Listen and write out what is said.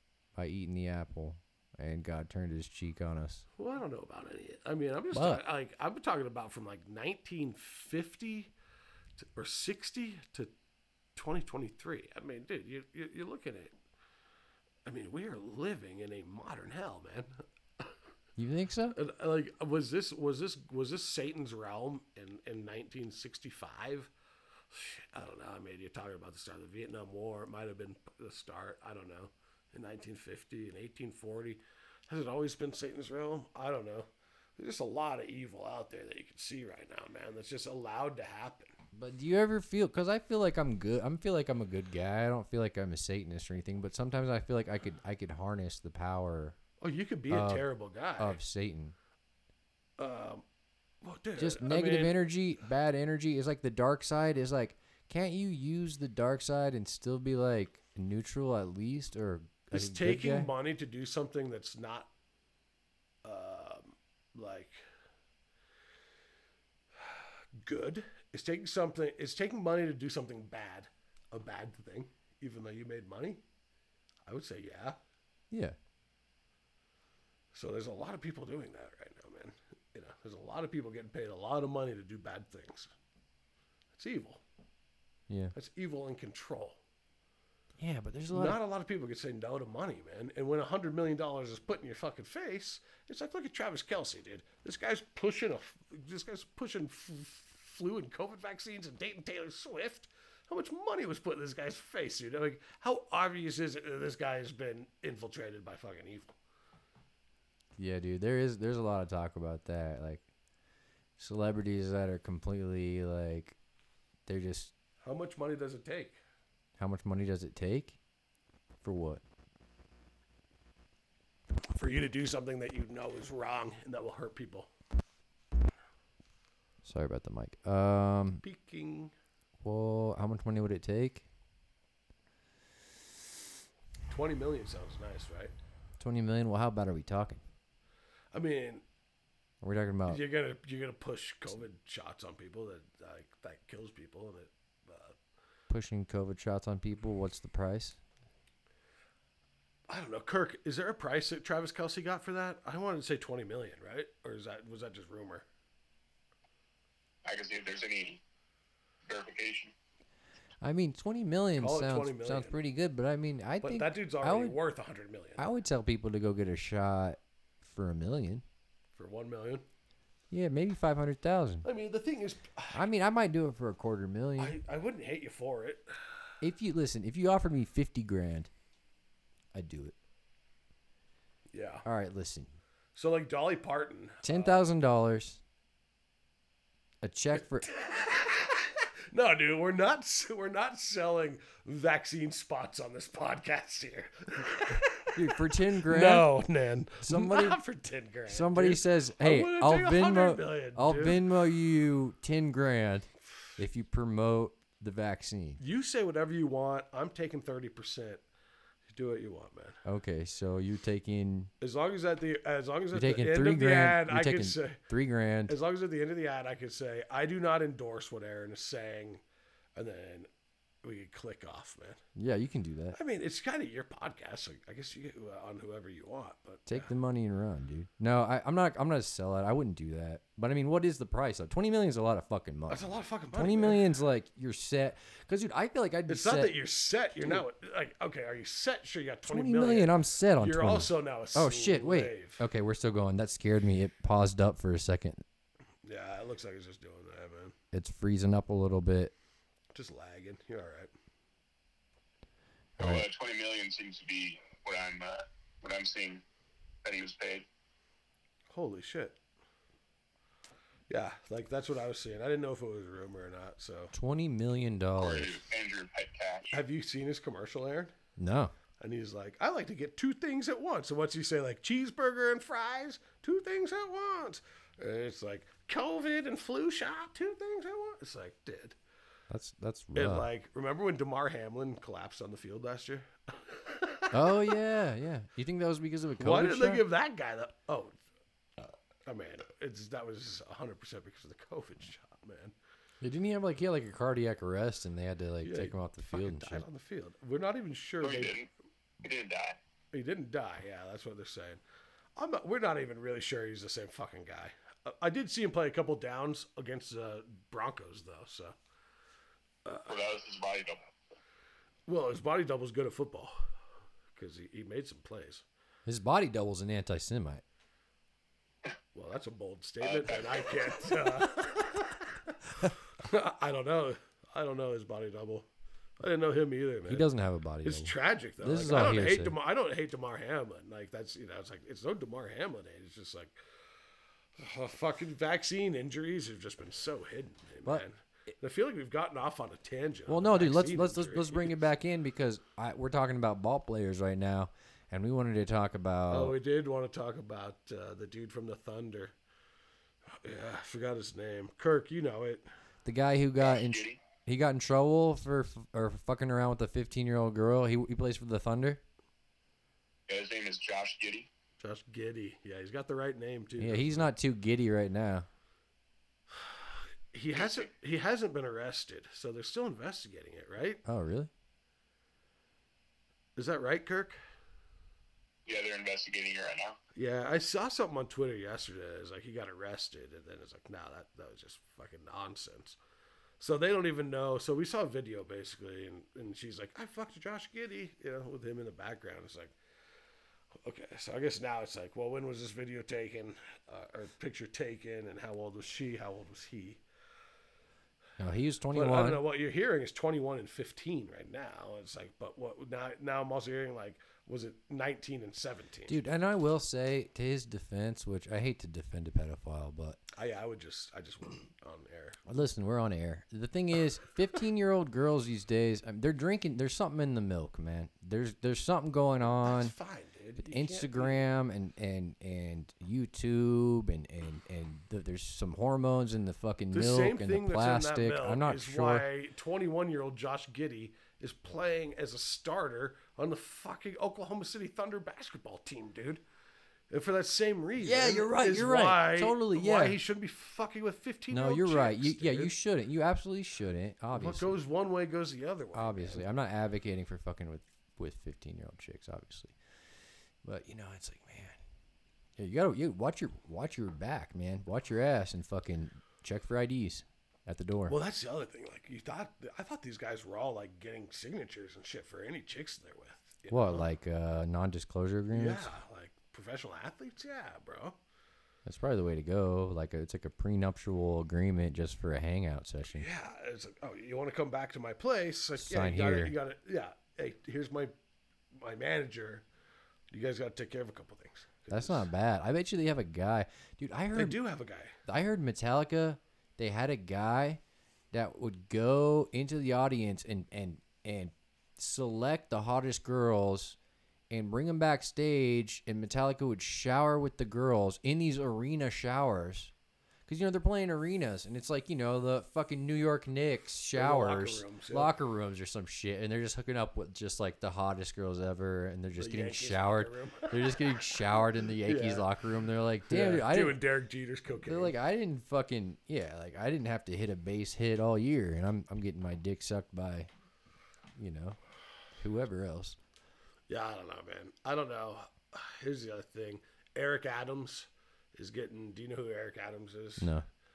by eating the apple, and God turned His cheek on us. Well, I don't know about any. I mean, I'm just But- talking- like I'm talking about from like 1950 to, or 60 to 2023. I mean, dude, you, you you're looking at. I mean, we are living in a modern hell, man. You think so? And, uh, Like, was this was this was this Satan's realm in in 1965? I don't know. I mean, you're talking about the start of the Vietnam War. It might have been the start. I don't know. In 1950 and 1840, has it always been Satan's realm? I don't know. There's just a lot of evil out there that you can see right now, man. That's just allowed to happen. But do you ever feel? Cause I feel like I'm good. I feel like I'm a good guy. I don't feel like I'm a Satanist or anything. But sometimes I feel like I could I could harness the power Oh, you could be a Of- terrible guy. of Satan. um, well, dude, uh, Just I negative mean, energy, bad energy is like the dark side. Is like, can't you use the dark side and still be like neutral at least, or like, Is a good taking guy? money to do something that's not, um, like good. Is taking something. Is taking money to do something bad a bad thing, even though you made money? I would say yeah. yeah, So there's a lot of people doing that right now, man. You know, there's a lot of people getting paid a lot of money to do bad things. That's evil. yeah, That's evil and control. yeah. But there's a lot. Not of, a lot of people can say no to money, man. And when a hundred million dollars is put in your fucking face, it's like look at Travis Kelsey, dude. This guy's pushing a, this guy's pushing f- flu and COVID vaccines and dating Taylor Swift. How much money was put in this guy's face, dude? Like, how obvious is it that this guy has been infiltrated by fucking evil? yeah, dude. There is there's a lot of talk about that. Like celebrities that are completely like, they're just. How much money does it take? How much money does it take? For what? for you to do something that you know is wrong and that will hurt people. Sorry about the mic. Um. Peaking Well, how much money would it take? 20 million sounds nice, right? 20 million? Well, how bad are we talking? I mean, Are we talking about you're gonna you're gonna push COVID shots on people that like that kills people and it. Uh, pushing COVID shots on people? What's the price? I don't know, Kirk. Is there a price that Travis Kelsey got for that? I wanted to say 20 million, right? Or is that was that just rumor? I can see if there's any verification. I mean, 20 million Call it sounds 20 sounds million. pretty good, but I mean, I But think that dude's I already would worth 100 million I would tell people to go get a shot for a million. for one million. Yeah, maybe 500,000. I mean, the thing is, I mean, I might do it for a quarter million. I, I wouldn't hate you for it. if you listen, if you offered me 50 grand, I'd do it. Yeah. All right, listen. So like Dolly Parton, $10,000 a check for No, dude, we're not we're not selling vaccine spots on this podcast here. dude, for 10 grand. No, Nan. Somebody- not for ten grand. Somebody dude. says, I "Hey, wouldn't I'll do 100 Venmo, million, I'll dude." Venmo you ten grand if you promote the vaccine." you say whatever you want. I'm taking thirty percent. Do what you want, man. Okay, so you're taking As long as at the as long as you're at taking the end three of the ad, grand. You're I taking can say three grand. as long as at the end of the ad, I could say I do not endorse what Aaron is saying, and then we could click off, man. Yeah, you can do that. I mean, it's kind of your podcast. So I guess you get who- on whoever you want, but Take the money and run, dude. No, I, I'm not. I'm not gonna sell it. I wouldn't do that. But I mean, what is the price? Though twenty million is a lot of fucking money. that's a lot of fucking money. Twenty man. million's like you're set. Cause dude, I feel like I'd be It's set. not that you're set. You're now like okay. Are you set? Sure, you got twenty twenty million. I'm set on. You're 20. also now a Oh shit! Wait. slave. Okay, we're still going. That scared me. It paused up for a second. Yeah, it looks like it's just doing that, man. It's freezing up a little bit. Just lagging. You're all right. So, uh, 20 million seems to be what I'm uh, what I'm seeing that he was paid. Holy shit. Yeah, like that's what I was seeing. I didn't know if it was a rumor or not. So, Twenty million dollars. Andrew Petcash. have you seen his commercial, Aaron? No. And he's like, I like to get two things at once. And what's he say? Like cheeseburger and fries, two things at once. And it's like COVID and flu shot, two things at once. It's like, dude. That's that's And rough. like, remember when Damar Hamlin collapsed on the field last year? oh yeah, yeah. You think that was because of a COVID Why did shot? they give that guy the? Oh, I mean, it's that was 100 percent because of the COVID shot, man. Yeah, Didn't he have like he had like a cardiac arrest and they had to like Yeah, take he him off the Fucking field and died shit. on the field. We're not even sure No, he they, didn't. He didn't die. he didn't die. Yeah, that's what they're saying. I'm not, we're not even really sure he's the same fucking guy. Uh, I did see him play a couple downs against the Broncos though. So, Well, that was his body double. well, his body double's good at football because he, he made some plays. His body double's an anti Semite. Well, that's a bold statement, and I can't. Uh, I don't know. I don't know his body double. I didn't know him either, man. He doesn't have a body It's double. tragic though. This Like, is I all don't hate hearsay. Demar. I don't hate Demar Hamlin. Like that's you know, it's like it's no Demar Hamlin. hate. It's just like uh, fucking vaccine injuries have just been so hidden, But- man. And I feel like we've gotten off on a tangent. well, on no, dude. Let's vaccine let's let's, injury. let's bring it back in because I, we're talking about ball players right now, and we wanted to talk about. Oh, we did want to talk about uh, the dude from the Thunder. Yeah, I forgot his name. Kirk, you know it. the guy who got in Diddy? he got in trouble for f- or fucking around with a 15 year old girl. He he plays for the Thunder. Yeah, his name is Josh Giddy. Josh Giddy. Yeah, he's got the right name too. Yeah, he's not too giddy right now. he hasn't he hasn't been arrested, so they're still investigating it, right? Oh really? Is that right, Kirk? Yeah, they're investigating it right now. Yeah, I saw something on Twitter yesterday. It's like he got arrested, and then it's like, nah, that that was just fucking nonsense. So they don't even know. So we saw a video basically, and, and she's like, I fucked Josh Giddy, you know, with him in the background. It's like, okay, so I guess now it's like, well, when was this video taken, uh, or picture taken, and how old was she? How old was he? No, he was But I don't 21. know what you're hearing is 21 and 15 right now. It's like, but what now? Now I'm also hearing like, was it 19 and 17? Dude, and I will say to his defense, which I hate to defend a pedophile, but I, I would just, I just wouldn't on air. Listen, we're on air. The thing is, fifteen-year-old girls these days, I mean, they're drinking. There's something in the milk, man. There's there's something going on. It's fine, dude. You can't- Instagram and and and YouTube and and and th- there's some hormones in the fucking The same milk and thing the that's plastic. in that milk I'm not is sure. why 21 year old Josh Giddy is playing as a starter on the fucking Oklahoma City Thunder basketball team, dude. And for that same reason, Yeah, you're right, is you're right. why- Totally, why yeah. he shouldn't be fucking with 15. no, -year-old you're right. chicks, You, yeah, dude. you shouldn't. You absolutely shouldn't. What Obviously, goes one way goes the other way. obviously, I'm not advocating for fucking with with 15-year-old chicks, obviously. But you know, it's like, man, yeah, you gotta you watch your watch your back, man. Watch your ass and fucking check for IDs at the door. Well, that's the other thing. Like you thought, I thought these guys were all like getting signatures and shit for any chicks they're with. you what like uh, non-disclosure know? agreements? Yeah, like professional athletes. Yeah, bro. That's probably the way to go. Like it's like a prenuptial agreement just for a hangout session. Yeah, it's like, oh, you want to come back to my place? Like, yeah, Sign you gotta, here. You gotta, yeah. Hey, here's my my manager. You guys got to take care of a couple things. That's not bad. I bet you they have a guy, dude. They I heard do have a guy. I heard Metallica. They had a guy that would go into the audience and and and select the hottest girls and bring them backstage, and Metallica would shower with the girls in these arena showers. Cause you know they're playing arenas, and it's like you know the fucking New York Knicks the locker showers, rooms, yeah. locker rooms or some shit, and they're just hooking up with just like the hottest girls ever, and they're just The getting Yankees showered. locker room. They're just getting showered in the Yankees Yeah. locker room. They're like, damn, dude, I didn't, doing Derek Jeter's cocaine. they're like, I didn't fucking yeah, like I didn't have to hit a base hit all year, and I'm I'm getting my dick sucked by you know, whoever else. Yeah, I don't know, man. I don't know. Here's the other thing. Eric Adams is getting. Do you know who Eric Adams is? No.